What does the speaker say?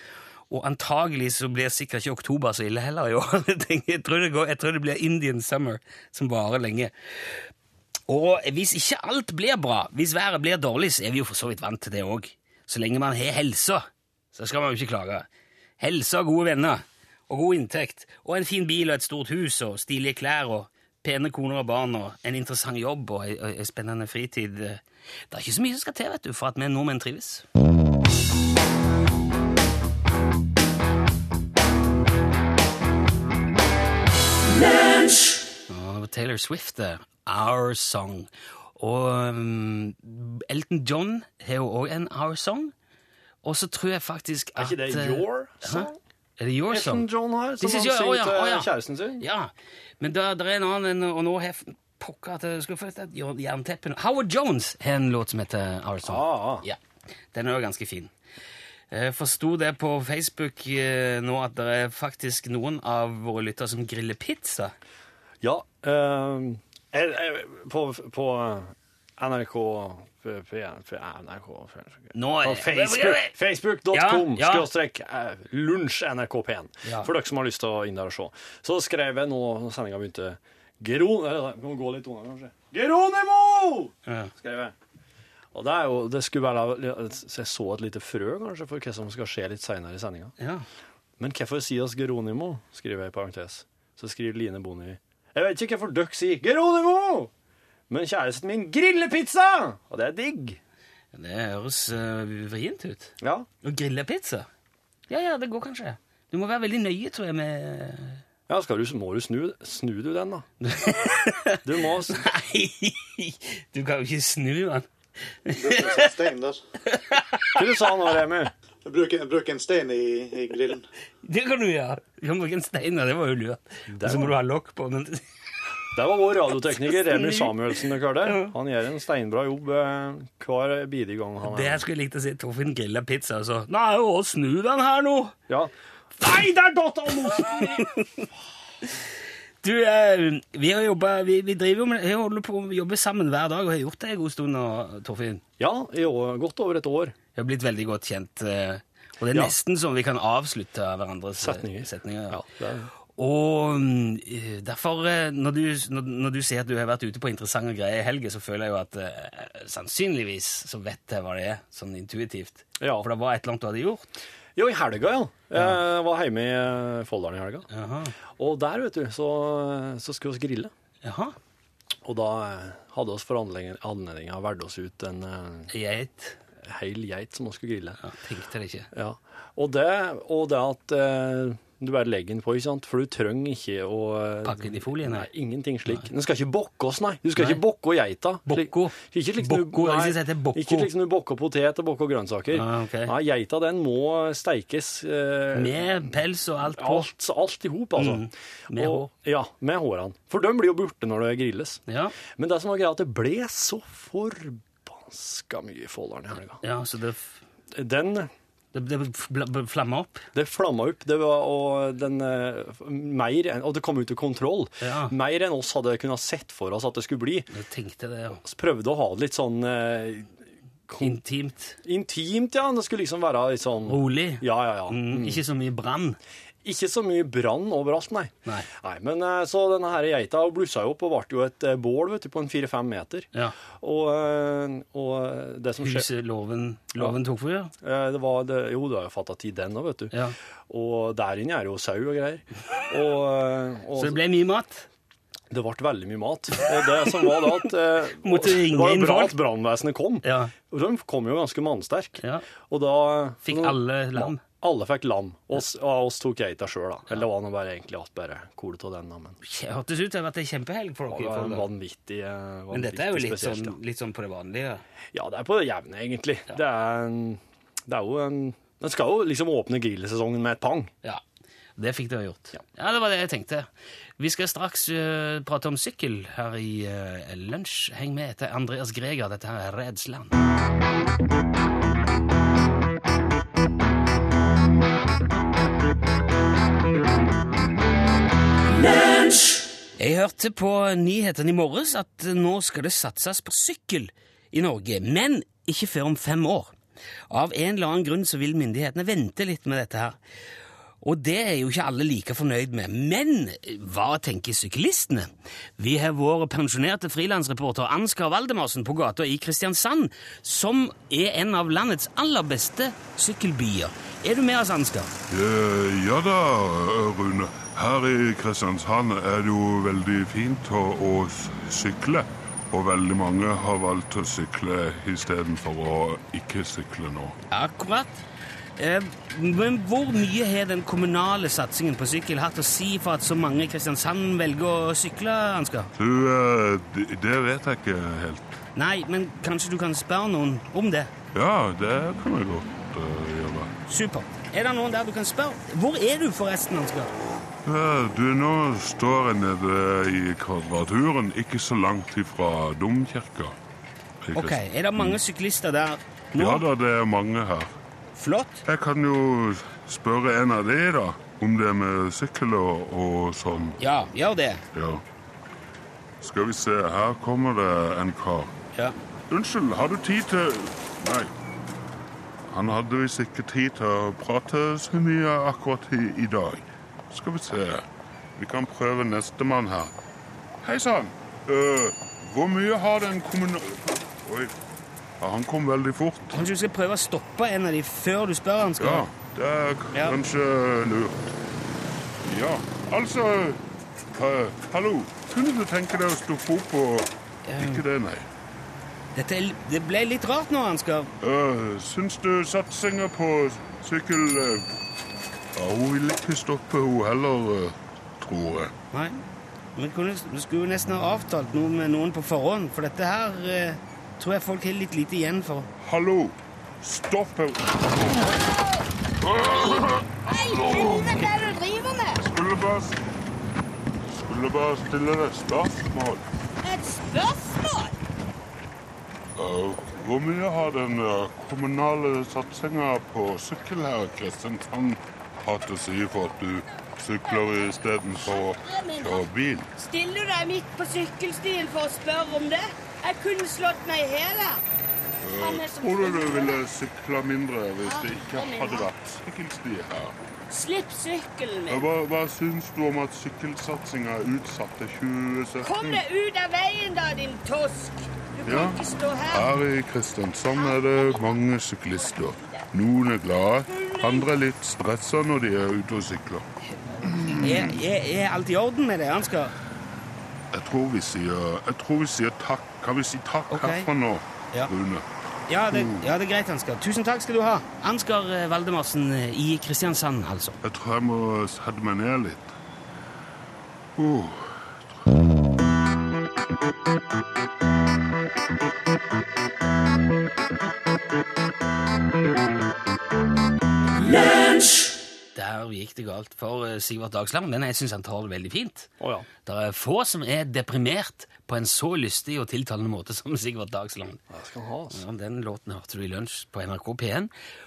Og antagelig så blir sikkert ikke oktober så ille heller i år. Jeg tenker- Jeg tror det, går, jeg tror det blir Indian summer som varer lenge. Og hvis ikke alt blir bra, hvis været blir dårlig, så er vi jo for så vidt vant til det òg. Så lenge man har helsa, så skal man jo ikke klage. Helse og gode venner, og god inntekt, og en fin bil og et stort hus, og stilige klær, og pene koner og barn, og en interessant jobb og ei- og ei spennende fritid Det er ikke så mye som skal til vet du, for at vi nordmenn trives. Og Taylor Swift det. Our Song. Og um, Elton John har jo òg en Our Song. Og så tror jeg faktisk at Er ikke det eh, Your hæ? Song? Er det Your Song? Elton John her, som This han is your- synger å ja, å til ja. kjæresten sin. Ja, men der, der er en annen, og nå har jeg pokka at jeg skulle få dette jern- jernteppet. Howard Jones har en låt som heter Our Song. Ah. Ja, den er jo ganske fin. Jeg forsto det på Facebook eh, nå at det er faktisk noen av våre lyttere som griller pizza. Ja, eh, Jeg- jeg- På, på NRK P- P1 P- NRK Nå er På det- Facebook- Facebook.com Ja, ja. skråstrek eh, lunsj NRK P1. Ja. For dere som har lyst til å inn der og se. Så skrev jeg nå når sendinga begynte Gron... eller, Må gå litt unna, kanskje. Geronimo! Ja. Skrev jeg. Og det, er jo, det skulle være Jeg så et lite frø, kanskje, for hva som skal skje litt seinere i sendinga. Ja. Men hvorfor sier oss Geronimo? skriver jeg i parentes. Så skriver Line Bonnevie. Jeg vet ikke hvorfor dere sier Geronimo! Men kjæresten min griller pizza! Og det er digg. Det høres eh, vrient ut. Ja. Å grille pizza? Ja, ja, det går kanskje. Du må være veldig nøye, tror jeg, med Ja, skal du, må du snu, snu du den, da? Du må s- Nei, du kan jo ikke snu den. bruker en sånn stein der. Hva du sa nå, Remi? Jeg bruker, jeg bruker en stein i, i grillen. Det kan du gjøre. Du kan bruke en stein, da. Det var jo lurt. Og så må du ha lokk på. Men Det var vår radiotekniker Remi Samuelsen. dere hørte. Han gjør en steinbra jobb eh, hver bidige gang han det er jeg skulle jeg likt å si. Torfinn griller pizza, altså. og så Nei, å, snu den her nå! Ja. Nei, der datt han osten! Du, eh, vi har jobba Vi, vi driver jo med Vi holder på å jobbe sammen hver dag, og har gjort det en god stund nå, Torfinn. Ja, i år, godt over et år. Vi har blitt veldig godt kjent. eh, Og det er Ja. nesten sånn vi kan avslutte hverandres eh, Setninger. setninger ja. Ja, det er- Og mm, eh, derfor, eh, når du, når, når du sier at du har vært ute på interessante greier i helga, så føler jeg jo at eh, sannsynligvis så vet jeg hva det er, sånn intuitivt. Ja. For det var et eller annet du hadde gjort. Jo, i helga, ja. Jeg var hjemme i eh, Folldalen i helga. Jaha. Og der, vet du, så, så skulle vi grille. Jaha. Og da eh, hadde oss for anledning- anledninga valgt oss ut en eh, Geit. hel geit som vi skulle grille. Ja, tenkte det ikke. Ja. Og, det, og det at eh, du bare legger den på, ikke sant? for du trenger ikke å eh, Pakke den i folie, nei. Nei, ingenting slik. Den skal ikke bokkes, nei. Du skal Nei. ikke bokke geita. Slik- Bokko. Ikke liksom du- Bokko, jeg nei, synes det heter bokko. Ikke liksom du bokker potet og bokker grønnsaker. Ah, ok. Nei, geita den må steikes. eh, Med pels og alt på. Mm. Alt, alt i hop, altså. Med Og- hår. Ja, med hårene. For de blir jo borte når det grilles. Ja. Men det som var greia, at det ble så forbanska mye i Folldalen i helga. ja, så det, f- Den det, det fl- fl- flammer opp. det flamma opp. Det var, og, den, eh, mer enn, og det kom ut av kontroll. Ja. Mer enn oss hadde kunnet sett for oss at det skulle bli. Jeg tenkte det, ja. Vi prøvde å ha det litt sånn eh, kon- Intimt. intimt, ja. Det skulle liksom være litt sånn Rolig. Ja, ja, ja. Mm, ikke så mye brann. Ikke så mye brann overalt, nei. Nei. men eh, Så denne her geita hun blussa jo opp og ble jo et eh, bål vet du, på en fire-fem meter. Ja. Og, eh, og det som skjedde Huset, låven, låven tok for, ja. det var, det, Jo, du har jo fatta tid, den òg, vet du. Ja. Og der inne er det jo sau og greier. Og, eh, og Så det ble mye mat. det ble veldig mye mat. Og det som var da at eh, Måtte ringe Det var inn jo bra folk. at brannvesenet kom. Ja. Og de kom jo ganske mannsterk. Ja. Og da Fikk alle lam. Alle fikk lam. Oss, og oss tok geita sjøl, da. Eller det var nå bare egentlig alt bare kolet av den, da. Men Kje- Hørtes ut som at det er kjempehelg for det dere. var en For vanvittig, eh, vanvittig Men dette er jo litt spesielt, sånn, da. litt sånn på det vanlige. Ja, det er på det jevne, egentlig. Det, er en, det er jo en Den skal jo liksom åpne grillsesongen med et pang. Ja. Det fikk dere gjort. Ja. det var det jeg tenkte. Vi skal straks øh, prate om sykkel her i øh, Lunsj. Heng med etter Andreas Greger. Dette her er Redsland. Jeg hørte på nyheten i morges at nå skal det satses på sykkel i Norge, men ikke før om fem år. Av en eller annen grunn så vil myndighetene vente litt med dette her. Og det er jo ikke alle like fornøyd med. Men hva tenker syklistene? Vi har vår pensjonerte frilansreporter Ansgar Valdemarsen på gata i Kristiansand, som er en av landets aller beste sykkelbyer. Er du med oss, Ansgar? Eh, ja da, Rune. Her i Kristiansand er det jo veldig fint å, å s- sykle. Og veldig mange har valgt å sykle istedenfor å ikke sykle nå. Akkurat. Eh, Men hvor mye har den kommunale satsingen på sykkel hatt å si for at så mange i Kristiansand velger å sykle, Ansgar? Du, eh, d- det vet jeg ikke helt. Nei, men kanskje du kan spørre noen om det? Ja, det kan jeg godt eh, gjøre. Supert. Er det noen der du kan spørre? Hvor er du forresten, Ansgar? Ja, Eh, Du, nå står jeg nede i Kvadraturen, ikke så langt ifra Domkirka. i Ok, Kristiansand. Er det mange syklister der Mm. nå? Ja da, det er mange her. Flott. Jeg kan jo spørre en av de, da, om det med sykkel og, og sånn. Ja, gjør det. Ja. Skal vi se, her kommer det en kar. Ja. Unnskyld, har du tid til Nei. Han hadde visst ikke tid til å prate så mye akkurat i, i dag. Skal vi se Vi kan prøve nestemann her. Hei sann. Øh, hvor mye har den kommunal... Oi. Ja, han kom veldig fort. Kanskje du skal prøve å stoppe en av de før du spør han Ja, skal? det er Ja. kanskje lurt. Ja, altså øh, Hallo. Kunne du tenke deg å stoppe opp og Ikke det, nei. Dette, er- det ble litt rart nå, Ansgar. Øh, syns du satsinga på sykkel øh, Ja, hun vil ikke stoppe, hun heller, øh, tror jeg. Nei. Vi, kunne, vi skulle jo nesten ha avtalt noe med noen på forhånd, for dette her eh, tror jeg folk har litt lite igjen for. Hallo! Stopp! Jeg Hei, helvete, hva er det du driver med? skulle bare Skulle bare stille deg et spørsmål. Et spørsmål? Øh, hvor mye har den øh, kommunale satsinga på sykkel her i Kristiansand hatt å si for at du sykler istedenfor å kjøre bil? Stiller du deg midt på sykkelstien for å spørre om det? Jeg kunne slått meg i hjel her. Han er som- Tror du du ville sykla mindre hvis det ikke hadde vært sykkelsti her? Slipp sykkelen Ja, min. Hva, hva syns du om at sykkelsatsinga er utsatt til Kom 2017? deg ut av veien da, din tosk. Du kan Ja. ikke stå her. Her i Kristiansand er det mange syklister. Noen er glade, andre er litt stressa når de er ute og sykler. Er, er, er alt i orden med det, Ansgar? Jeg tror vi sier, jeg tror vi sier takk. Kan vi si takk Ok. herfra nå, Ja. Rune? Ja, det, Mm. ja, det er greit, Ansgar. Tusen takk skal du ha. Ansgar eh, Valdemarsen eh, i Kristiansand, altså. Jeg tror jeg må sette meg ned litt. Uh. Der gikk det galt for eh, Sivert Dagsland, men jeg syns han tar det veldig fint. Å ja. Det er få som er deprimert på en så lystig og tiltalende måte som Sigvart Dagsland. Det skal han ha, altså. Ja, den låten hørte du i lunsj på NRK P1,